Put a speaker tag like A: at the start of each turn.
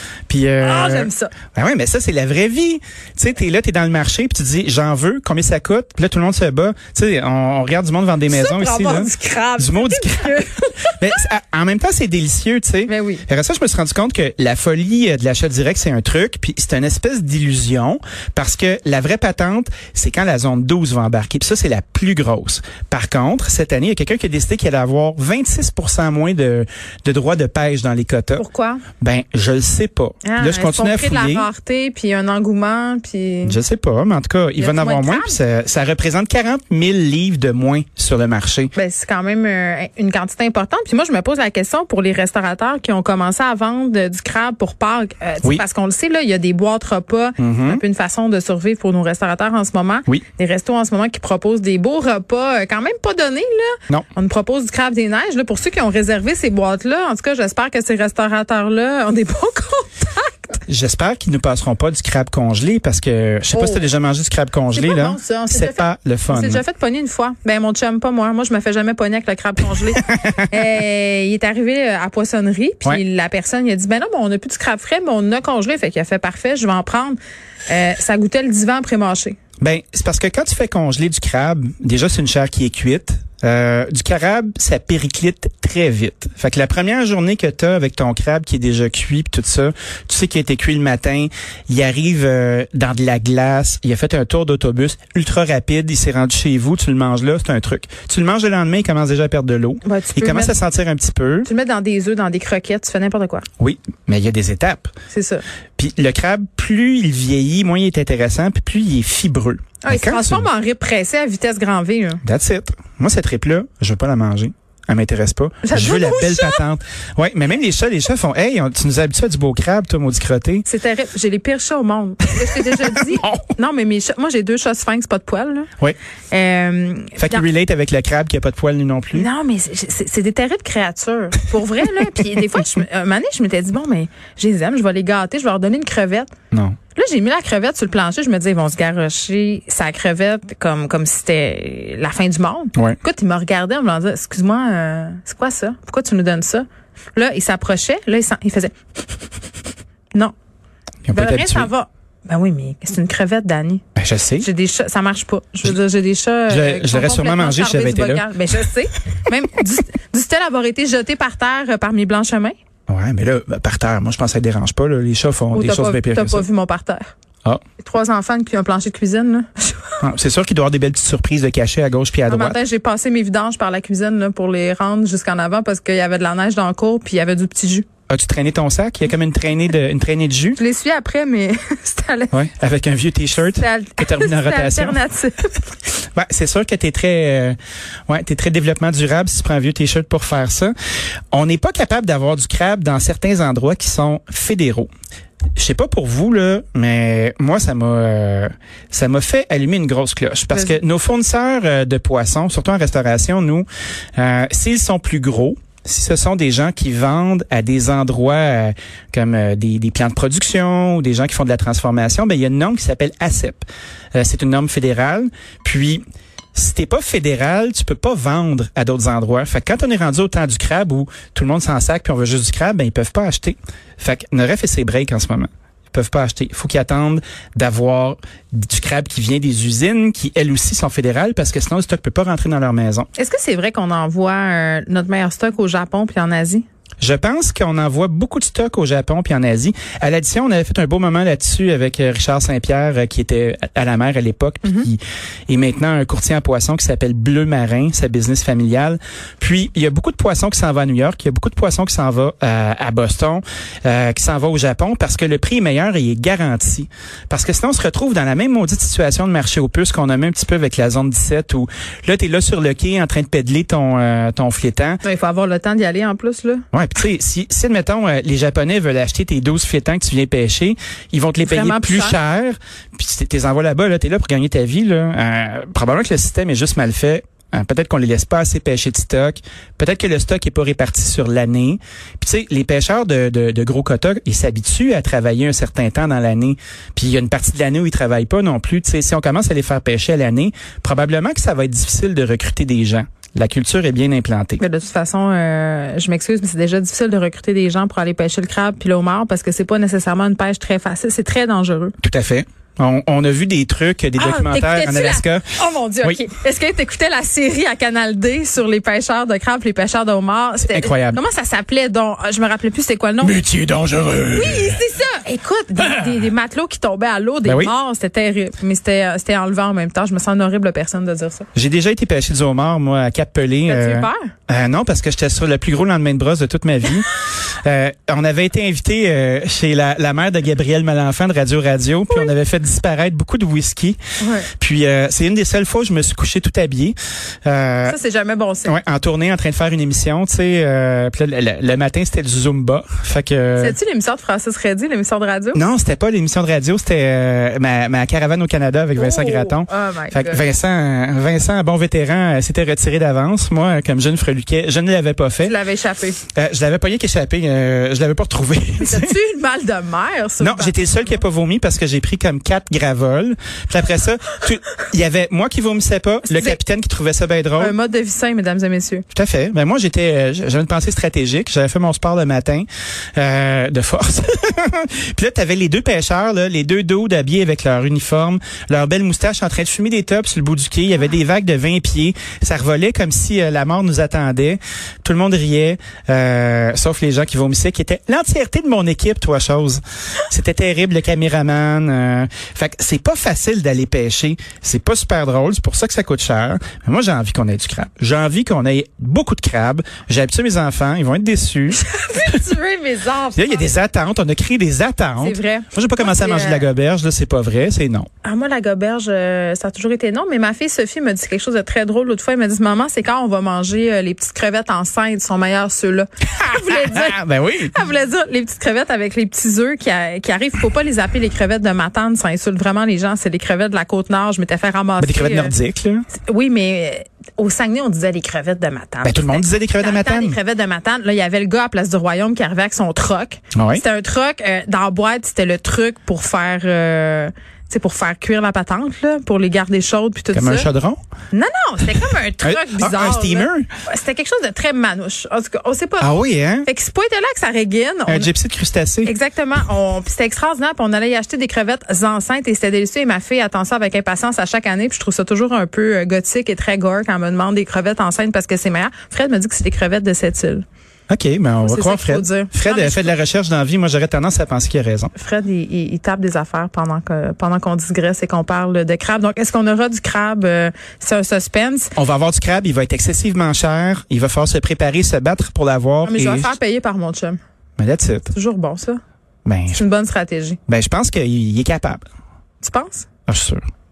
A: Puis euh,
B: Ah, j'aime ça.
A: Ben ouais, mais ça c'est la vraie vie. Tu sais, t'es là, t'es dans le marché, puis tu dis j'en veux, combien ça coûte. Puis là, tout le monde se bat. Tu sais, on, on regarde du monde vendre des
B: ça
A: maisons
B: pour
A: ici.
B: avoir
A: là.
B: du crabe.
A: Du mot du crabe. Mais c'est- à- en même temps, c'est délicieux, tu sais.
B: Ben oui.
A: Après ça, je me suis rendu compte que la folie euh, de l'achat direct, c'est un truc, puis c'est une espèce d'illusion, parce que la vraie patente, c'est quand la zone 12 va embarquer. Puis ça, c'est la plus grosse. Par contre, cette année, il y a quelqu'un qui a décidé qu'il allait avoir 26 moins de, de droits de pêche dans les quotas.
B: Pourquoi
A: Ben, je le sais pas.
B: Oh. Ah,
A: là, je
B: est-ce
A: continue
B: qu'on
A: à
B: crée de
A: fouiller.
B: la rareté, puis un engouement, puis...
A: Je sais pas, mais en tout cas, il
B: Y
A: va en
B: a-t-il moins
A: avoir
B: de
A: moins.
B: crabes?
A: puis ça, ça représente 40 000 livres de moins sur le marché.
B: Ben, c'est quand même euh, une quantité importante. Puis moi, je me pose la question pour les restaurateurs qui ont commencé à vendre euh, du crabe pour Pâques. Euh, tu sais,
A: Oui. Mhm.
B: Parce qu'on le sait, là, il y a des boîtes repas. C'est un peu une façon de survivre pour nos restaurateurs en ce moment.
A: Oui.
B: Des restos en ce moment qui proposent des beaux repas euh, quand même pas donnés. Là.
A: Non.
B: On nous propose du crabe des neiges. Là, pour ceux qui ont réservé ces boîtes-là, en tout cas, j'espère que ces restaurateurs-là ont des bons contacts.
A: J'espère qu'ils ne passeront pas du crabe congelé parce que je sais pas
B: Oh.
A: si t'as déjà mangé du crabe congelé
B: pas
A: là.
B: bon, ça. On s'est
A: c'est
B: déjà
A: pas le
B: On
A: fun.
B: s'est déjà fait pogner une fois. Ben mon chum, pas moi. Moi, je me fais jamais pogner avec le crabe congelé. Euh, il est arrivé à poissonnerie, puis
A: Ouais.
B: la personne il a dit ben non, ben, on n'a plus du crabe frais, mais on a congelé. Fait qu'il a fait parfait, je vais en prendre. Euh, ça goûtait le divan après mâché.
A: Ben, c'est parce que quand tu fais congeler du crabe, déjà c'est une chair qui est cuite. Euh, du crabe, ça périclite très vite. Fait que la première journée que t'as avec ton crabe qui est déjà cuit pis tout ça, tu sais qu'il a été cuit le matin, il arrive euh, dans de la glace, il a fait un tour d'autobus ultra rapide, il s'est rendu chez vous, tu le manges là, c'est un truc. Tu le manges le lendemain, il commence déjà à perdre de l'eau.
B: Ouais, Ben, tu
A: il
B: peux
A: commence
B: mettre-
A: à sentir un petit peu.
B: Tu le mets dans des œufs, dans des croquettes, tu fais n'importe quoi.
A: Oui, mais il y a des étapes.
B: C'est ça.
A: Puis le crabe, plus il vieillit, moins il est intéressant, puis plus il est fibreux.
B: Ah,
A: Mais
B: il se
A: quand tu-
B: transforme en répressé à vitesse grand V. hein.
A: That's it. Moi, cette tripe-là, je veux pas la manger. Elle m'intéresse pas.
B: Ça te
A: Je veux
B: donne
A: la
B: au
A: belle
B: chat.
A: patente. Ouais, mais même les chats, les chats font, hey, on- tu nous as habitués à du beau crabe, toi, maudit crotté.
B: C'est terrible. J'ai les pires chats au monde. Je t'ai déjà dit. non. mais mes chats, moi j'ai deux chats sphinx, pas de poils. Là.
A: Ouais.
B: Euh,
A: Fait qu'il
B: dans-
A: relate avec le crabe qui a pas de poils lui non plus.
B: Non, mais c'est- c'est c'est des terribles créatures. Pour vrai, là. Puis des fois, je, me- un moment donné, je m'étais dit, bon, mais je les aime, je vais les gâter, je vais leur donner une crevette.
A: Non.
B: Là, j'ai mis la crevette sur le plancher, je me dis, ils vont se garrocher sa crevette comme comme si c'était la fin du monde.
A: Ouais.
B: Écoute, ils me regardaient en me disant, excuse-moi, euh, c'est quoi ça? Pourquoi tu nous donnes ça? Là, ils s'approchaient, là, ils, s'en- ils faisaient, non,
A: Ils
B: ben,
A: ont pas été
B: rien,
A: habitués.
B: ça va. Ben oui, mais c'est une crevette, Dani.
A: Ben, je sais.
B: J'ai des chats, ça marche pas. Je veux dire, j'ai des chats.
A: Je-
B: euh, qui
A: je
B: sont
A: l'aurais sûrement
B: complètement
A: mangé si j'avais
B: chargés du
A: été là.
B: bocal. Ben, je sais. Même du, du stel avoir été jeté par terre euh, par mes blancs chemins.
A: Ouais, mais là, ben, par terre, moi, je pense que ça dérange pas, là. Les chats font
B: Oh,
A: des
B: t'as
A: choses
B: pas,
A: bien pires
B: t'as
A: que ça.
B: pas vu mon parterre.
A: Ah.
B: Les Trois enfants qui ont un plancher de cuisine, là.
A: Ah, C'est sûr qu'il doit y avoir des belles petites surprises de cachet à gauche puis à
B: Un
A: droite.
B: matin, j'ai passé mes vidanges par la cuisine, là, pour les rendre jusqu'en avant parce qu'il y avait de la neige dans le cours puis il y avait du petit jus.
A: As-tu traîné ton sac? Il y a comme une traînée de, une traînée de jus.
B: Je les suis après, mais c'était à la-
A: Ouais. Avec un vieux t-shirt.
B: c'était al-
A: T'as terminé en
B: c'était
A: rotation.
B: alternatif.
A: Ouais, c'est sûr que t'es très, euh, ouais, t'es très développement durable si tu prends un vieux t-shirt pour faire ça. On n'est pas capable d'avoir du crabe dans certains endroits qui sont fédéraux. Je sais pas pour vous là, mais moi ça m'a, euh, ça m'a fait allumer une grosse cloche parce
B: Vas-y.
A: que nos fournisseurs euh, de poissons, surtout en restauration, nous, euh, s'ils sont plus gros. Si ce sont des gens qui vendent à des endroits euh, comme euh, des, des plans de production ou des gens qui font de la transformation, ben il y a une norme qui s'appelle ACEP. Euh, c'est une norme fédérale. Puis, si t'es pas fédéral, tu peux pas vendre à d'autres endroits. Fait que quand on est rendu au temps du crabe où tout le monde s'en sac puis on veut juste du crabe, ben ils peuvent pas acheter. Fait que Noref fait ses breaks en ce moment. Ils peuvent pas acheter. Il faut qu'ils attendent d'avoir du crabe qui vient des usines, qui elles aussi sont fédérales, parce que sinon le stock peut pas rentrer dans leur maison.
B: Est-ce que c'est vrai qu'on envoie euh, notre meilleur stock au Japon puis en Asie?
A: Je pense qu'on envoie beaucoup de stock au Japon puis en Asie. À l'addition, on avait fait un beau moment là-dessus avec euh, Richard Saint-Pierre euh, qui était à la mer à l'époque puis qui est maintenant un courtier en poissons qui s'appelle Bleu Marin, sa business familiale. Puis il y a beaucoup de poissons qui s'en vont à New York, il y a beaucoup de poissons qui s'en vont euh, à Boston, euh, qui s'en vont au Japon parce que le prix est meilleur et il est garanti. Parce que sinon on se retrouve dans la même maudite situation de marché aux puces qu'on a même un petit peu avec la zone 17 où là tu es là sur le quai en train de pédler ton euh, ton flétan
B: Ben, Il faut avoir le temps d'y aller en plus, là.
A: Ouais, puis tu sais, si, si admettons, euh, les Japonais veulent acheter tes 12 flétans que tu viens pêcher, ils vont te les payer
B: Vraiment
A: plus
B: plus
A: cher. Puis tu t'es envoies là-bas, là, t'es là pour gagner ta vie. Là. Euh, probablement que le système est juste mal fait. Hein, peut-être qu'on les laisse pas assez pêcher de stock. Peut-être que le stock est pas réparti sur l'année. Puis tu sais, les pêcheurs de, de, de gros quotas, ils s'habituent à travailler un certain temps dans l'année. Puis il y a une partie de l'année où ils travaillent pas non plus. Tu sais, si on commence à les faire pêcher à l'année, probablement que ça va être difficile de recruter des gens. La culture est bien implantée.
B: Mais de toute façon, euh, je m'excuse, mais c'est déjà difficile de recruter des gens pour aller pêcher le crabe puis le homard parce que c'est pas nécessairement une pêche très facile. C'est très dangereux.
A: Tout à fait. On, on a vu des trucs, des documentaires en
B: t'écoutais-tu
A: Alaska.
B: Ah, la- Oh mon Dieu,
A: Oui.
B: OK. Est-ce que t'écoutais la série à Canal D sur les pêcheurs de crabe les pêcheurs de homard? C'était
A: incroyable.
B: Comment ça s'appelait donc? Ah, Je me rappelais plus c'était quoi le nom.
A: Métier dangereux.
B: Oui, c'est ça. Écoute, des, des- des matelots qui tombaient à l'eau, des
A: Ben oui.
B: morts, c'était terrible. Mais c'était, euh, c'était enlevé en même temps. Je me sens une horrible personne de dire ça.
A: J'ai déjà été pêché du homard, moi, à Cap-Pelé.
B: T'as-tu eu
A: euh,
B: peur?
A: euh, non, parce que j'étais sur le plus gros lendemain de brosse de toute ma vie. Euh, on avait été invité euh, chez la, la mère de Gabriel Malenfant de Radio Radio, puis on avait fait disparaître beaucoup de whisky.
B: Ouais.
A: Puis euh, c'est une des seules fois où je me suis couché tout habillé. Euh,
B: Ça, c'est jamais bon signe.
A: ouais, en tournée, en train de faire une émission, tu sais. euh, puis là, le, le- le matin, c'était du Zumba. Fait que.
B: C'est-tu l'émission de Francis Reddy, l'émission de radio?
A: Non, c'était pas l'émission de radio, c'était euh, ma, ma caravane au Canada avec Vincent
B: Oh!
A: Gratton.
B: Oh my
A: Fait que
B: God.
A: Vincent, Vincent, un bon vétéran, euh, s'était retiré d'avance. Moi, euh, comme jeune freluquet, je ne l'avais pas fait.
B: Tu l'avais échappé.
A: Euh, je l'avais pas rien qu'échappé, euh, je l'avais pas retrouvé.
B: T'as-tu eu le mal de mer? sur
A: Non,
B: le banc?
A: j'étais le seul qui a pas vomi parce que j'ai pris comme quatre gravoles. Puis après ça, tout- il y avait moi qui vomissais pas, le
B: C'est-
A: capitaine qui trouvait ça bien drôle.
B: Un mode de vie sain, mesdames et messieurs.
A: Tout à fait. Ben moi j'étais, euh, j'avais une pensée stratégique. J'avais fait mon sport le matin euh, de force. Puis là t'avais les deux pêcheurs, là, les deux dos habillés avec leur uniforme, leur belle moustache en train de fumer des tops sur le bout du quai. Il y avait des vagues de 20 pieds. Ça revolait comme si euh, la mort nous attendait. Tout le monde riait, euh, sauf les gens qui vomissaient, qui étaient l'entièreté de mon équipe, toi chose. C'était terrible le caméraman. euh. fait que c'est pas facile d'aller pêcher. C'est pas super drôle. C'est pour ça que ça coûte cher. Mais moi j'ai envie qu'on ait du crabe. J'ai envie qu'on ait beaucoup de crabes. J'ai habitué mes enfants. Ils vont être déçus.
B: tu veux mes enfants?
A: Là, il y a des attentes. On a créé des attentes.
B: C'est vrai.
A: Moi, j'ai pas commencé à
B: c'est,
A: manger de la
B: euh,
A: goberge. Là, c'est pas vrai. C'est non.
B: Ah, moi, la goberge, euh, ça a toujours été non, mais ma fille Sophie me dit quelque chose de très drôle l'autre fois. Elle me dit, maman, c'est quand on va manger euh, les petites crevettes enceintes, ils sont meilleurs ceux-là. Elle voulait dire,
A: ben oui.
B: elle voulait dire les petites crevettes avec les petits œufs qui, a- qui arrivent. Faut pas les appeler les crevettes de Matane, ça insulte vraiment les gens. C'est les crevettes de la Côte-Nord. Je m'étais fait ramasser.
A: Ben, des crevettes
B: euh,
A: nordiques, là.
B: Oui, mais euh, au Saguenay, on disait les crevettes de Matane.
A: Ben, tout le monde disait des crevettes de
B: Dans le temps,
A: matane.
B: Les crevettes de Matane. Là, il y avait le gars à Place du Royaume qui arrivait avec son troc.
A: Ah oui?
B: C'était un troc. euh, dans la boîte, c'était le truc pour faire... euh, tu sais, pour faire cuire la patente, là, pour les garder chaudes puis tout
A: Comme
B: ça.
A: un chaudron.
B: Non, non, c'était comme un truc
A: Un- un
B: bizarre.
A: steamer?
B: là. Ouais, C'était quelque chose de très manouche. En tout cas, on sait pas.
A: Ah oui, hein?
B: Fait que ce point-là que ça régine, on-
A: Un gypsy de crustacés.
B: Exactement. On, puis c'était extraordinaire. Puis on allait y acheter des crevettes enceintes et c'était délicieux. Et ma fille attend ça avec impatience à chaque année. Puis je trouve ça toujours un peu euh, gothique et très gore quand on me demande des crevettes enceintes parce que c'est meilleur. Fred me dit que c'est des crevettes de cette île.
A: OK, mais on va
B: c'est
A: croire
B: ça qu'il faut
A: Fred.
B: dire.
A: Fred
B: Non, mais
A: euh,
B: je
A: fait de la recherche dans la vie. Moi, j'aurais tendance à penser qu'il a raison.
B: Fred, il, il- il tape des affaires pendant que pendant qu'on digresse et qu'on parle de crabe. Donc, est-ce qu'on aura du crabe? euh, c'est un suspense.
A: On va avoir du crabe. Il va être excessivement cher. Il va falloir se préparer, se battre pour l'avoir.
B: Ah, mais je vais
A: et-
B: faire payer par mon chum.
A: Mais that's it.
B: Toujours bon, ça.
A: Ben, je,
B: C'est une bonne stratégie.
A: ben, je pense qu'il est capable.
B: Tu penses?
A: Ah, je suis sûr.